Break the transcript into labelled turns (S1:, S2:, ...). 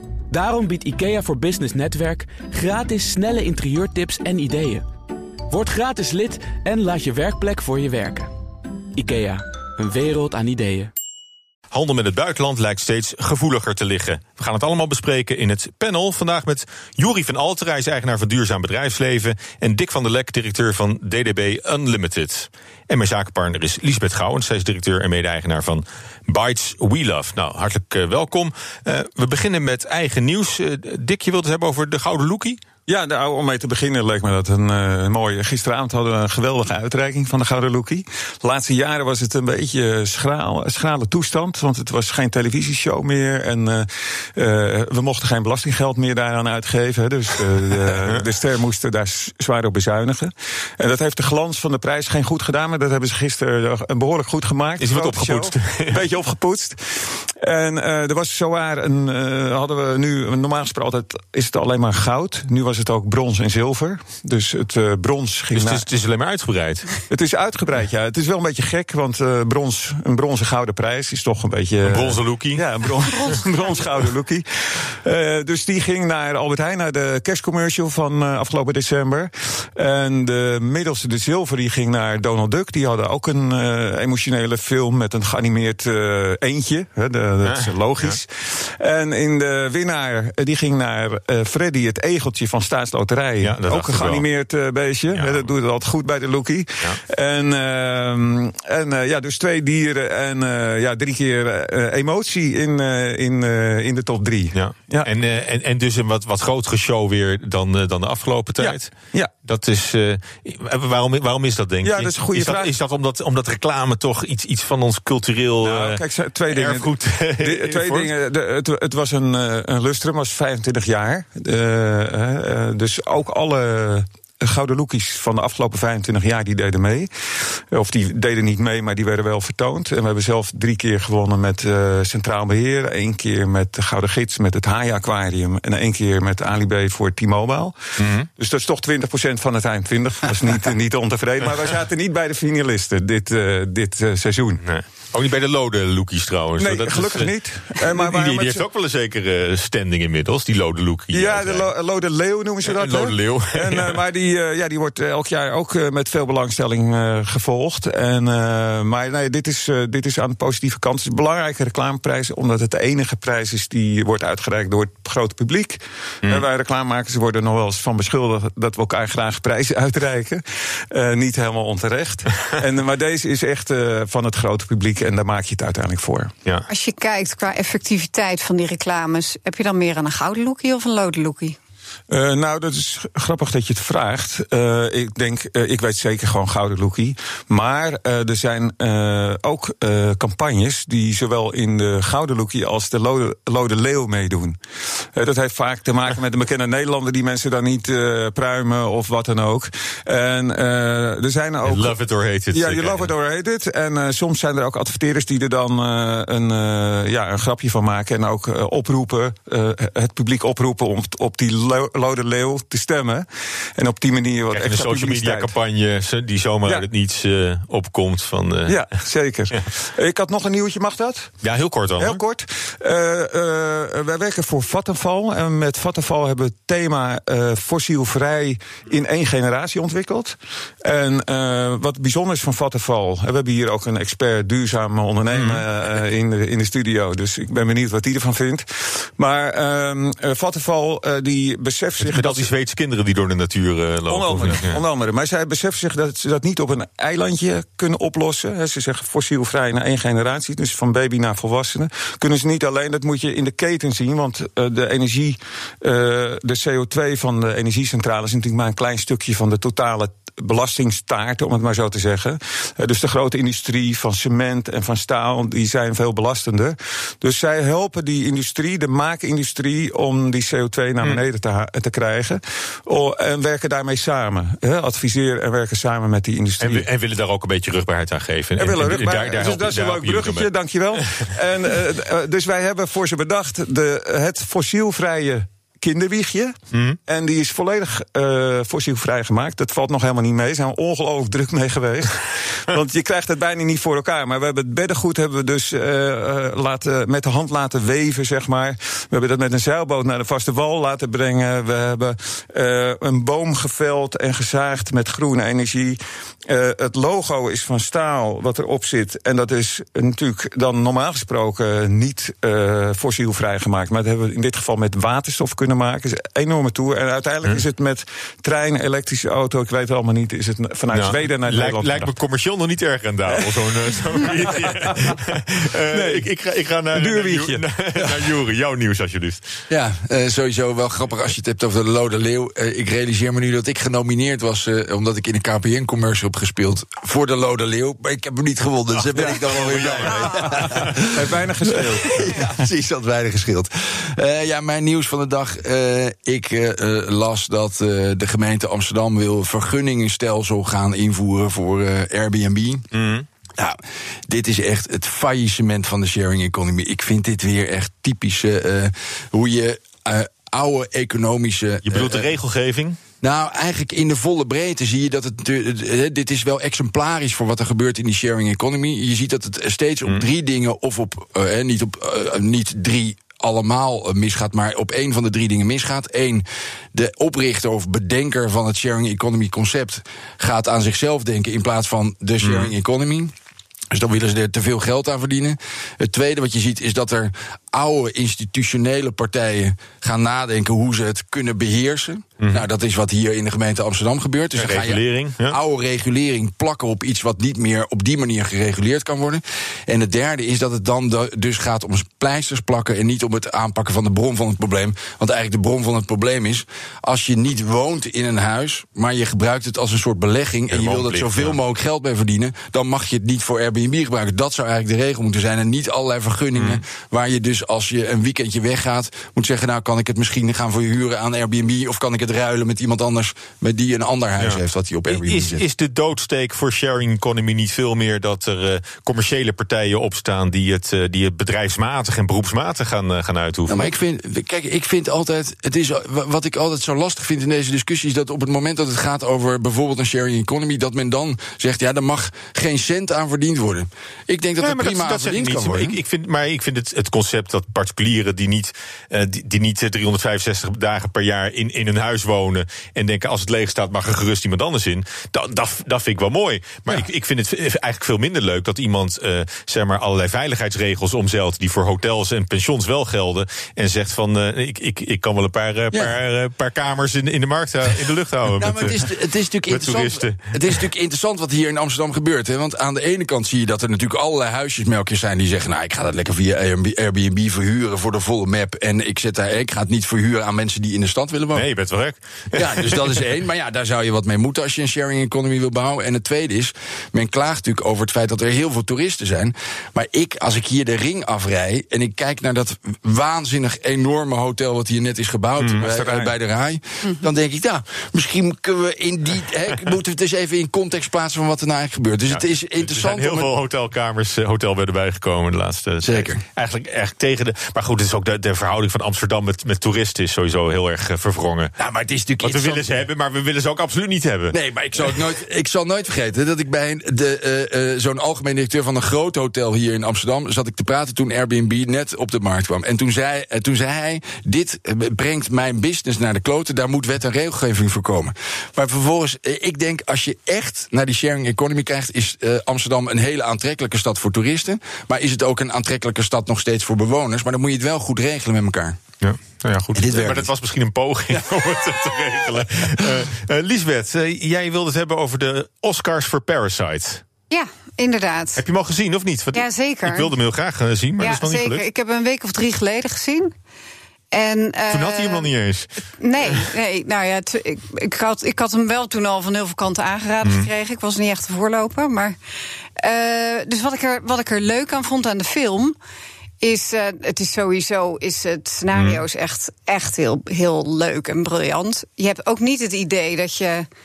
S1: Daarom biedt IKEA voor Business Netwerk gratis snelle interieurtips en ideeën. Word gratis lid en laat je werkplek voor je werken. IKEA, een wereld aan ideeën.
S2: Handel met het buitenland lijkt steeds gevoeliger te liggen. We gaan het allemaal bespreken in het panel. Vandaag met Juri van Altera, is eigenaar van Duurzaam Bedrijfsleven. En Dick van der Lek, directeur van DDB Unlimited. En mijn zakenpartner is Lisbeth Gouwens. Zij is directeur en mede-eigenaar van Bytes We Love. Nou, hartelijk uh, welkom. Uh, we beginnen met eigen nieuws. Uh, Dick, je wilt het hebben over de Gouden Lookie?
S3: Ja, nou, om mee te beginnen leek me dat een uh, mooie. Gisteravond hadden we een geweldige uitreiking van de Gouden Lookie. De laatste jaren was het een beetje schraal, schrale toestand. Want het was geen televisieshow meer. En uh, uh, we mochten geen belastinggeld meer daaraan uitgeven. Dus de, de ster moest daar zwaar op bezuinigen. En dat heeft de glans van de prijs geen goed gedaan. Maar dat hebben ze gisteren behoorlijk goed gemaakt.
S2: Is wat opgepoetst?
S3: Een beetje opgepoetst. En er was zowaar een. hadden we nu. Normaal gesproken altijd is het alleen maar goud. Nu was het ook brons en zilver. Dus het uh, brons ging
S2: Dus het is, het is, alleen maar uitgebreid?
S3: Het is uitgebreid, ja. Het is wel een beetje gek, want uh, brons, een bronzen gouden prijs is toch een beetje...
S2: Een bronzen lookie?
S3: Ja, een brons, brons gouden lookie. Uh, dus die ging naar Albert Heijn, naar de kerstcommercial van afgelopen december. En de middelste, de zilver, die ging naar Donald Duck. Die hadden ook een emotionele film met een geanimeerd eentje. Hè, de, dat is logisch. Ja. En in de winnaar, die ging naar Freddy, het egeltje van Staatsloterij. Ja, ook een geanimeerd beestje. Ja. Dat doet het altijd goed bij de Lookie. Ja. En, uh, en ja, dus twee dieren en ja, drie keer emotie in, in, in de top drie.
S2: Ja. Ja. En, en, en dus een wat, wat grotere show weer dan, dan de afgelopen tijd.
S3: Ja. ja.
S2: Dat is, waarom, waarom is dat, denk je?
S3: Ja, dat is een goede
S2: is
S3: vraag.
S2: Dat, is dat omdat, omdat reclame toch iets, iets van ons cultureel
S3: nou, kijk, twee dingen.
S2: erfgoed
S3: de, Twee dingen. De, het, het was een, een lustrum, was 25 jaar. Uh, dus ook alle gouden lookies van de afgelopen 25 jaar die deden mee. Of die deden niet mee, maar die werden wel vertoond. En we hebben zelf drie keer gewonnen met uh, Centraal Beheer. één keer met de Gouden Gids, met het Haai Aquarium. En één keer met Ali B voor T-Mobile. -hmm. Dus dat is toch 20% van het eind 20. Dat is niet, niet ontevreden. Maar wij zaten niet bij de finalisten dit, uh, dit uh, seizoen.
S2: Nee. Ook niet bij de Lode Lookies trouwens.
S3: Nee, dat gelukkig is, niet.
S2: Uh, maar die, die heeft ook wel een zekere standing inmiddels, die Lode Lookie.
S3: Ja, de lo Lode Leeuw noemen ze dat.
S2: Uh, Lode Leeuw.
S3: En, maar die, ja, die wordt elk jaar ook met veel belangstelling gevolgd. En, maar nee, dit is, dit is aan de positieve kant. Het is een belangrijke reclameprijs, omdat het de enige prijs is die wordt uitgereikt door het grote publiek. Mm. wij reclamemakers worden nog wel eens van beschuldigd dat we elkaar graag prijzen uitreiken. niet helemaal onterecht. en, maar deze is echt van het grote publiek. En daar maak je het uiteindelijk voor.
S2: Ja.
S4: Als je kijkt qua effectiviteit van die reclames, heb je dan meer aan een gouden lookie of een lode lookie?
S3: Uh, nou, dat is grappig dat je het vraagt. Uh, ik denk, uh, ik weet zeker gewoon Gouden Lookie. Maar er zijn ook campagnes die zowel in de Gouden Lookie als de Lode, Lode Leeuw meedoen. dat heeft vaak te maken met de bekende Nederlander die mensen dan niet pruimen of wat dan ook. En er zijn ook.
S2: Love it or hate it.
S3: Ja, je love it or hate it. En soms zijn er ook adverteerders die er dan een, ja, een grapje van maken. En ook oproepen, het publiek oproepen om op die Lode Leeuw te stemmen. En op die manier wat
S2: extra een social media campagne die zomaar ja. uit het niets uh, opkomt. Van, uh,
S3: ja, zeker. Ja. Ik had nog een nieuwtje, mag dat?
S2: Ja, heel kort dan.
S3: Heel hoor. kort. Uh, wij werken voor Vattenfall. En met Vattenfall hebben we het thema fossielvrij in één generatie ontwikkeld. En wat bijzonder is van Vattenfall... we hebben hier ook een expert duurzaam ondernemen mm. in, de, in de studio. Dus ik ben benieuwd wat hij ervan vindt. Maar Vattenfall die beseft zich.
S2: Met al die Zweedse kinderen die door de natuur uh, lopen.
S3: Onder andere, ja. onder andere. Maar zij beseffen zich dat ze dat niet op een eilandje kunnen oplossen. Ze zeggen fossielvrij na één generatie, dus van baby naar volwassenen. Kunnen ze niet alleen, dat moet je in de keten zien. Want uh, de energie, uh, de CO2 van de energiecentrale is natuurlijk maar een klein stukje van de totale belastingstaart, om het maar zo te zeggen. Uh, dus de grote industrie van cement en van staal, die zijn veel belastender. Dus zij helpen die industrie, de maakindustrie, om die CO2 naar beneden te, te krijgen. Oh, en werken daarmee samen. Adviseren en werken samen met die industrie.
S2: En, en, willen daar ook een beetje rugbaarheid aan geven.
S3: En, willen rugbaarheid. Daar, daar dus dat is een leuk bruggetje, dankjewel. en, uh, dus wij hebben voor ze bedacht de, het fossielvrije kinderwiegje.
S2: Mhm.
S3: En die is volledig eh fossielvrij gemaakt. Dat valt nog helemaal niet mee. Daar zijn we ongelooflijk druk mee geweest. Want je krijgt het bijna niet voor elkaar. Maar we hebben het beddengoed hebben we dus eh, eh, laten, met de hand laten weven, zeg maar. We hebben dat met een zeilboot naar de vaste wal laten brengen. We hebben een boom geveld en gezaagd met groene energie. Het logo is van staal wat erop zit. En dat is natuurlijk dan normaal gesproken niet fossielvrij gemaakt. Maar dat hebben we in dit geval met waterstof kunnen maken. Is een enorme tour. En uiteindelijk is het met trein, elektrische auto, ik weet het allemaal niet, is het vanuit
S2: Nou,
S3: Zweden naar Nederland.
S2: lijkt me commercieel nog niet erg rendabel, zo'n eh, zo'n wiegje. Eh, ik, ik, ga, ik ga naar,
S3: Een duur
S2: naar, naar, Juri, jouw nieuws alsjeblieft.
S5: Ja, eh, sowieso wel grappig als je het hebt over de Lode Leeuw. Ik realiseer me nu dat ik genomineerd was... eh, omdat ik in een KPN-commercial heb gespeeld voor de Lode Leeuw. Maar ik heb hem niet gewonnen, dus daar ben ik dan wel weer blij mee.
S3: Heeft weinig gescheeld.
S5: ja, precies, dat weinig gescheeld. Eh, ja, mijn nieuws van de dag. Eh, ik eh, eh, las dat de gemeente Amsterdam wil vergunningenstelsel gaan invoeren voor Airbnb. Nou, dit is echt het faillissement van de sharing economy. Ik vind dit weer echt typisch eh, hoe je oude economische.
S2: Je bedoelt de regelgeving?
S5: nou, eigenlijk in de volle breedte zie je dat het. Dit is wel exemplarisch voor wat er gebeurt in die sharing economy. Je ziet dat het steeds op drie dingen, of op. eh, niet op eh, niet drie allemaal eh, misgaat, maar op één van de drie dingen misgaat. Eén, de oprichter of bedenker van het sharing economy concept gaat aan zichzelf denken in plaats van de sharing economy. Dus dan willen ze er te veel geld aan verdienen. Het tweede wat je ziet is dat er oude institutionele partijen gaan nadenken hoe ze het kunnen beheersen. Nou, dat is wat hier in de gemeente Amsterdam gebeurt. Dus dan ga je
S2: ja.
S5: oude regulering plakken op iets wat niet meer op die manier gereguleerd kan worden. En het derde is dat het dan dus gaat om pleisters plakken en niet om het aanpakken van de bron van het probleem. Want eigenlijk de bron van het probleem is, als je niet woont in een huis, maar je gebruikt het als een soort belegging en je wil er zoveel mogelijk geld mee verdienen, dan mag je het niet voor Airbnb gebruiken. Dat zou eigenlijk de regel moeten zijn. En niet allerlei vergunningen
S2: Hmm.
S5: waar je dus als je een weekendje weggaat, moet zeggen, nou kan ik het misschien gaan verhuren aan Airbnb of kan ik het ruilen met iemand anders met die een ander huis
S2: Ja.
S5: heeft wat hij op Airbnb
S2: Is,
S5: zet.
S2: is de doodsteek voor sharing economy niet veel meer dat er eh, commerciële partijen opstaan die het, eh, die het bedrijfsmatig en beroepsmatig gaan, eh, gaan uitoefenen?
S5: Nou, maar ik vind, kijk, ik vind altijd, het is, wat ik altijd zo lastig vind in deze discussie, is dat op het moment dat het gaat over bijvoorbeeld een sharing economy, dat men dan zegt, ja, er mag geen cent aan verdiend worden. Ik denk dat
S2: Nee,
S5: er
S2: maar
S5: prima aan
S2: zeg ik
S5: verdiend kan
S2: Maar
S5: worden.
S2: Ik, ik vind, maar ik vind het, het concept dat particulieren die niet, eh, die, die niet eh, 365 dagen per jaar in, in een huis wonen en denken als het leeg staat mag er gerust iemand anders in, dat, dat, dat vind ik wel mooi. Maar ik, ik vind het eigenlijk veel minder leuk dat iemand eh, zeg maar allerlei veiligheidsregels omzeilt die voor hotels en pensions wel gelden en zegt van eh, ik, ik, ik kan wel een paar, eh,
S5: Ja.
S2: paar, eh, paar kamers in, in, de markt in de lucht houden.
S5: Nou,
S2: met,
S5: maar het is,
S2: eh,
S5: het is natuurlijk interessant.
S2: toeristen.
S5: Het is natuurlijk interessant wat hier in Amsterdam gebeurt. Hè? Want aan de ene kant zie je dat er natuurlijk allerlei huisjesmelkjes zijn die zeggen: Nou, ik ga dat lekker via Airbnb Airbnb verhuren voor de volle map. En ik, zet daar, ik ga het niet verhuren aan mensen die in de stad willen wonen.
S2: Nee, je bent wel gek.
S5: Ja, dus dat is één. Maar ja, daar zou je wat mee moeten als je een sharing economy wil bouwen. En het tweede is, men klaagt natuurlijk over het feit dat er heel veel toeristen zijn. Maar ik, als ik hier de ring afrij en ik kijk naar dat waanzinnig enorme hotel wat hier net is gebouwd bij,
S3: de Rai.
S5: eh, bij de Rai, dan denk ik, ja, misschien kunnen we in die, hè, moeten we het eens even in context plaatsen van wat er nou eigenlijk gebeurt. Dus het is
S2: Er
S5: interessant.
S2: zijn heel
S5: om
S2: veel hotelkamers, eh, hotelbedden bijgekomen de laatste
S5: Zeker.
S2: tijd. Eigenlijk echt tegen de. Maar goed, het is ook de, de verhouding van Amsterdam met, met toeristen is sowieso heel erg eh, verwrongen.
S5: Nou, maar het is natuurlijk
S2: Want we willen ze hebben, maar we willen ze ook absoluut niet hebben.
S5: Nee, maar ik zal, nooit, ik zal nooit vergeten dat ik bij een- de, eh, eh, zo'n algemeen directeur van een groot hotel hier in Amsterdam zat ik te praten toen Airbnb net op de markt kwam. En toen zei, toen zei hij: Dit brengt mijn business naar de kloten, daar moet wet en regelgeving voor komen. Maar vervolgens, ik denk als je echt naar die sharing economy krijgt, is Amsterdam een hele aantrekkelijke stad voor toeristen. Maar is het ook een aantrekkelijke stad nog steeds voor bewoners? Maar dan moet je het wel goed regelen met elkaar.
S2: Ja, nou ja, goed.
S5: Dit
S2: maar dat was misschien een poging om het te regelen. Eh eh, Liesbeth, eh, jij wilde het hebben over de Oscars voor Parasite.
S4: Ja, inderdaad.
S2: Heb je hem al gezien of niet? Want
S4: Ja, zeker.
S2: Ik wilde hem heel graag zien, maar
S4: ja,
S2: dat is nog niet
S4: zeker.
S2: gelukt.
S4: Ik heb hem een week of drie geleden gezien. En, eh,
S2: Toen had hij hem nog niet eens.
S4: Nee, nee nou ja, ik, ik, had, ik had hem wel toen al van heel veel kanten aangeraden
S2: Mhm.
S4: gekregen. Ik was niet echt de voorloper. Maar, eh, dus wat ik, er, wat ik er leuk aan vond aan de film. Is, eh, het is sowieso, is het scenario
S2: Mhm.
S4: is echt, echt heel, heel leuk en briljant. Je hebt ook niet het idee dat je